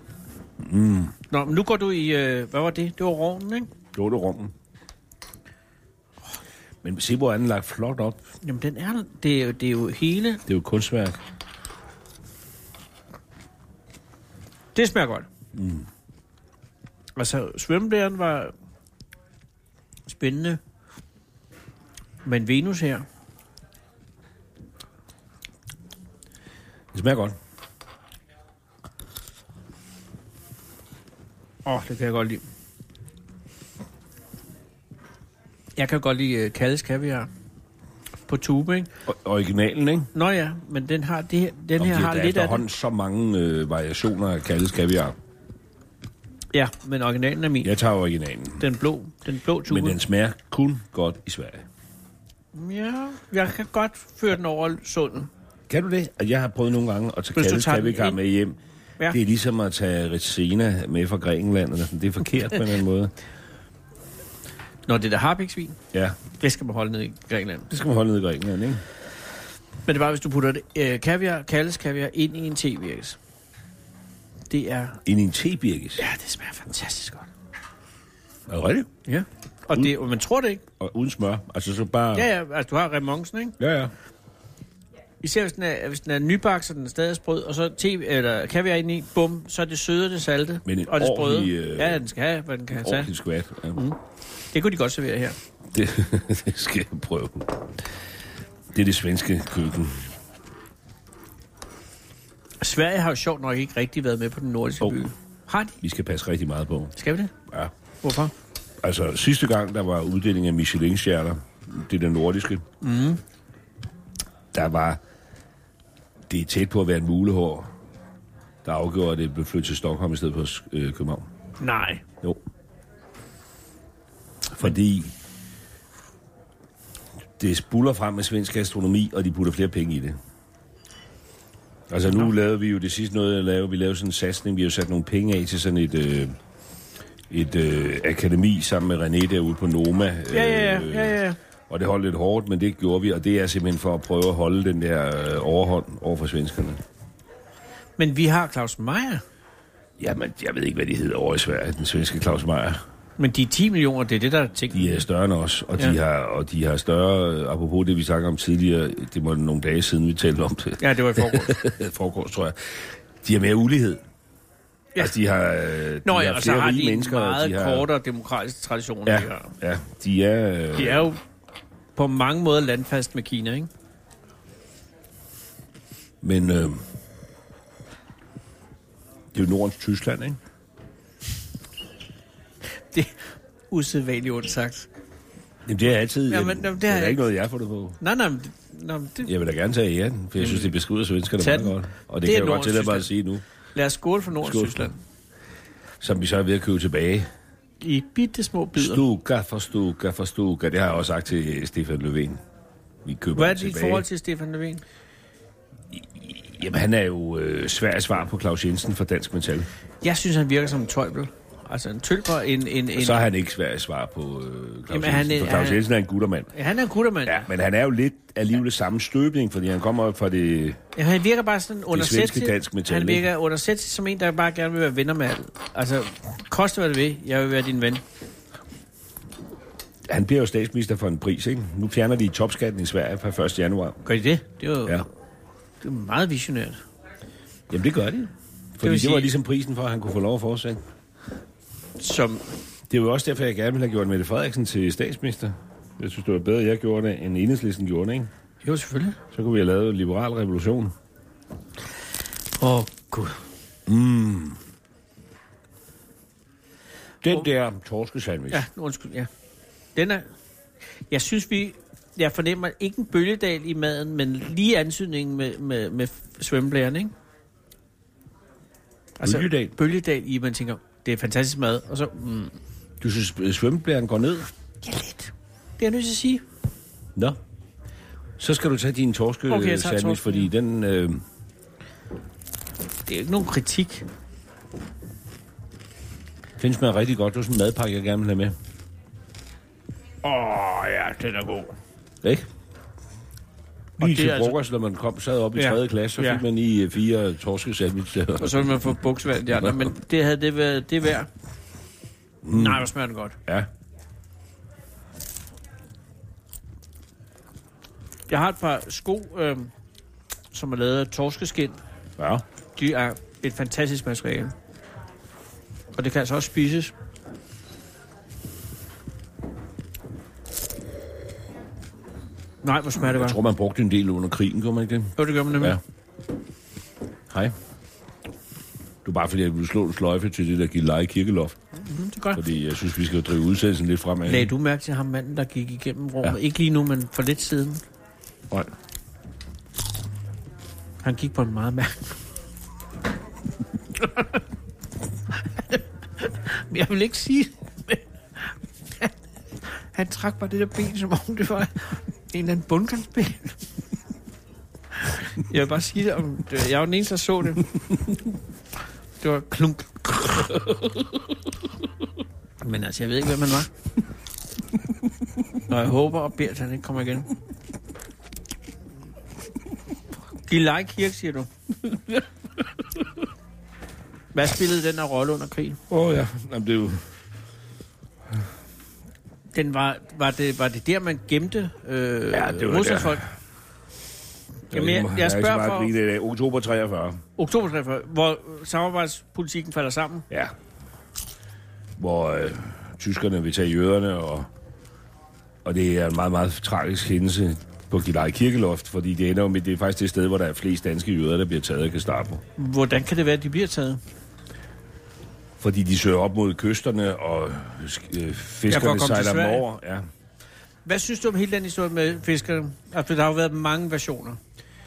Mm. Mm. Nå, men nu går du i, øh, hvad var det? Det var rovnen, ikke? Lorterummen. Men se, hvor er den lagt flot op. Jamen, den er, det er, jo, det er jo hele. Det er jo et kunstværk. Det smager godt. Mm. Altså, svømmeblæren var spændende. Men Venus her, Det smager godt. åh, oh, det kan jeg godt lide. Jeg kan godt lide øh, Kalles kaviar på tube, ikke? O- originalen, ikke? Nå ja, men den har det her, den her de- har der lidt er af den. efterhånden så mange øh, variationer af kaldes kaviar. Ja, men originalen er min. Ja. Jeg tager originalen. Den blå, den blå tube. Men den smager kun godt i Sverige. Ja, jeg kan godt føre den over sundet. Kan du det? Og Jeg har prøvet nogle gange at tage Hvis du kaldes tager den kaviar ind- med hjem. Ja. Ja. Det er ligesom at tage Retsena med fra Grækenland. Eller sådan. Det er forkert på en eller anden måde. Når det er der harpiksvin, Ja, det skal man holde ned i Grækenland. det skal man holde ned i Grækenland, ikke? Men det er bare, hvis du putter det, øh, kaviar, kaldes kaviar ind i en tevirkes. Det er... Ind i en tebirkes. Ja, det smager fantastisk godt. Er det rigtigt? Ja. Og Mm. det, og man tror det ikke. Og uden smør. Altså så bare... Ja, ja, altså du har remonsen, ikke? ja. ja. Især hvis den er, hvis den er nybagt, så den er stadig sprød, og så te, eller kaviar ind i, bum, så er det søde, det salte, Men en og det sprøde. ordentlig, øh, Ja, den skal have, hvad den kan have. Ordentlig skvat. Ja. Mm. Det kunne de godt servere her. Det, det skal jeg prøve. Det er det svenske køkken. Sverige har jo sjovt nok ikke rigtig været med på den nordiske Jo. by. Har de? Vi skal passe rigtig meget på. Skal vi det? Ja. Hvorfor? Altså, sidste gang, der var uddeling af Michelin-stjerner, det er den nordiske, mm. der var det er tæt på at være en mulehår, der afgjorde, at det blev flyttet til Stockholm i stedet for øh, København. Nej. Jo. Fordi det spuller frem med svensk gastronomi, og de putter flere penge i det. Altså nu lavede vi jo det sidste noget, jeg lavede, vi lavede sådan en satsning, vi har jo sat nogle penge af til sådan et, øh, et øh, akademi sammen med René derude på Noma. Ja, ja, øh, ja, ja, ja. Og det holdt lidt hårdt, men det gjorde vi, og det er simpelthen for at prøve at holde den der øh, overhånd over for svenskerne. Men vi har Claus Meier. Jamen, jeg ved ikke, hvad de hedder over i Sverige, den svenske Claus Meier. Men de 10 millioner, det er det, der er ting. De er større end os, og, ja. Ja. de har, og de har større, øh, apropos det, vi snakkede om tidligere, det var nogle dage siden, vi talte om det, Ja, det var i forgårs. forgårs, tror jeg. De har mere ulighed. Ja. Ja. Altså, de har, øh, Nå de ja, har og så flere har rige de en mennesker, og meget de de har, kortere demokratiske traditioner. Ja, de har. ja, de er... Øh, De er jo på mange måder landfast med Kina, ikke? Men øh, det er jo Nordens Tyskland, ikke? Det er usædvanligt ondt sagt. Jamen, det er altid... Jamen, øh, jamen, det det har er da jeg- ikke noget, jeg har fundet på. Nej, nej, men det, nej, men det, Jeg vil da gerne tage æren, for jeg synes, det beskriver svenskerne Mm. Tag meget den. godt. Det Og det, det er kan jeg godt Nordens tillade mig at sige Tyskland. nu, lad os skåle for Skål. Nordtyskland. som vi så er ved at købe tilbage. I bitte små bidder. Stuka for stuka for stuka. Det har jeg også sagt til øh, Stefan Löfven. Vi køber Hvad er ham dit tilbage. forhold til Stefan Löfven? Jamen, han er jo øh, svær svar på Claus Jensen fra Dansk Metal. Jeg synes, han virker som en tøjbel. Altså en tølper, en... en, en Så er han ikke svær at svare på øh, Claus Jamen, Jensen. han Han, er- for Claus han- Jensen er en guttermand. han er en guttermand. Ja, Ja. men han er jo lidt alligevel samme støbning, fordi han kommer fra det... Han virker bare sådan undersættig. svenske dansk metal, Han ikke? virker undersættig som en, der bare gerne vil være venner med alle. Altså, koste hvad det vil, jeg vil være din ven. Han bliver jo statsminister for en pris, ikke? Nu fjerner de topskatten i Sverige fra 1. januar. Gør de det? Det er jo Ja. ja. det er meget visionært. Jamen, det gør de. Fordi vil det, det var sige- ligesom prisen for, at han kunne få lov at fortsætte. Som Det er jo også derfor, jeg gerne ville have gjort Mette Frederiksen til statsminister. Jeg synes, det var bedre, at jeg gjorde det, end Enhedslisten gjorde det, ikke? Jo, selvfølgelig. Så kunne vi have lavet en liberal revolution. Åh, oh, gud. Den der torskesandwich. Ja, Ja. undskyld, ja. Den er... Jeg synes, vi... Jeg fornemmer ikke en bølgedal i maden, men lige ansynningen med, med, med svømmeblæren, ikke? Altså, Bølgedal? Bølgedal i, at man tænker, det er fantastisk mad, og så... Mm, Du synes, øh, svømmeblæren går ned? ja, lidt. Det er jeg nødt til at sige. Nå. Så skal du tage din Okay, jeg torskesandwich, tager okay, torsken, fordi den... Øh, Det er ikke nogen kritik. Den smager rigtig godt. Det er sådan en madpakke, jeg gerne vil have med. Åh, oh, ja, den er god. Ikke? Og Lige det til er altså- frokost, når man kom, sad op i Ja. 3. klasse, så fik Ja. man lige øh, fire torske sandwich. Og så vil man få buksvand, de andre, men det havde det været det værd. Mm. Nej, hvor smager den godt. ja. Jeg har et par sko, øh, som er lavet af torskeskin. ja. De er et fantastisk materiale. Og det kan altså også spises. Nej, hvor smager det Jeg godt. tror, man brugte en del under krigen, kunne man ikke det? Jo, det gør man nemlig. Ja. Hej. Du er bare fordi, jeg ville slå en sløjfe til det der Gilleleje Kirkeloft, Mm, det er godt. fordi jeg synes, vi skal drive udsendelsen lidt fremad. Lagde du mærke til ham manden, der gik igennem rummet? Ja. Ja. Ikke lige nu, men for lidt siden. Nej. Han gik på en meget mærkelig... Men jeg vil ikke sige... det, men Han, han trak bare det der ben, som om det var en eller anden bundgangsben. Jeg vil bare sige det, om det- jeg var den eneste, der så det. Det var klunk. Men altså, jeg ved ikke, hvem han var. Og jeg håber og beder, at han ikke kommer igen. Giv like kirke, siger du. Hvad spillede den her rolle under krigen? Åh oh, ja, Jamen, det er jo... Den var, var, det, var det der, man gemte øh, Ja, det var modstandsfolk? Jamen, jeg, jeg spørger for for... Oktober 43. oktober 43, hvor samarbejdspolitikken falder sammen. Ja. Hvor øh, tyskerne vil tage jøderne, og, og det er en meget, meget tragisk hændelse på Gilleleje Kirkeloft, fordi det ender jo med, det er faktisk det sted, hvor der er flest danske jøder, der bliver taget af Gestapo. Hvordan kan det være, at de bliver taget? Fordi de søger op mod kysterne, og øh, Ja, for fiskerne at komme til sejler dem Sverige. over. Ja. Hvad synes du om hele den historie med fiskerne? Altså, der har jo været mange versioner.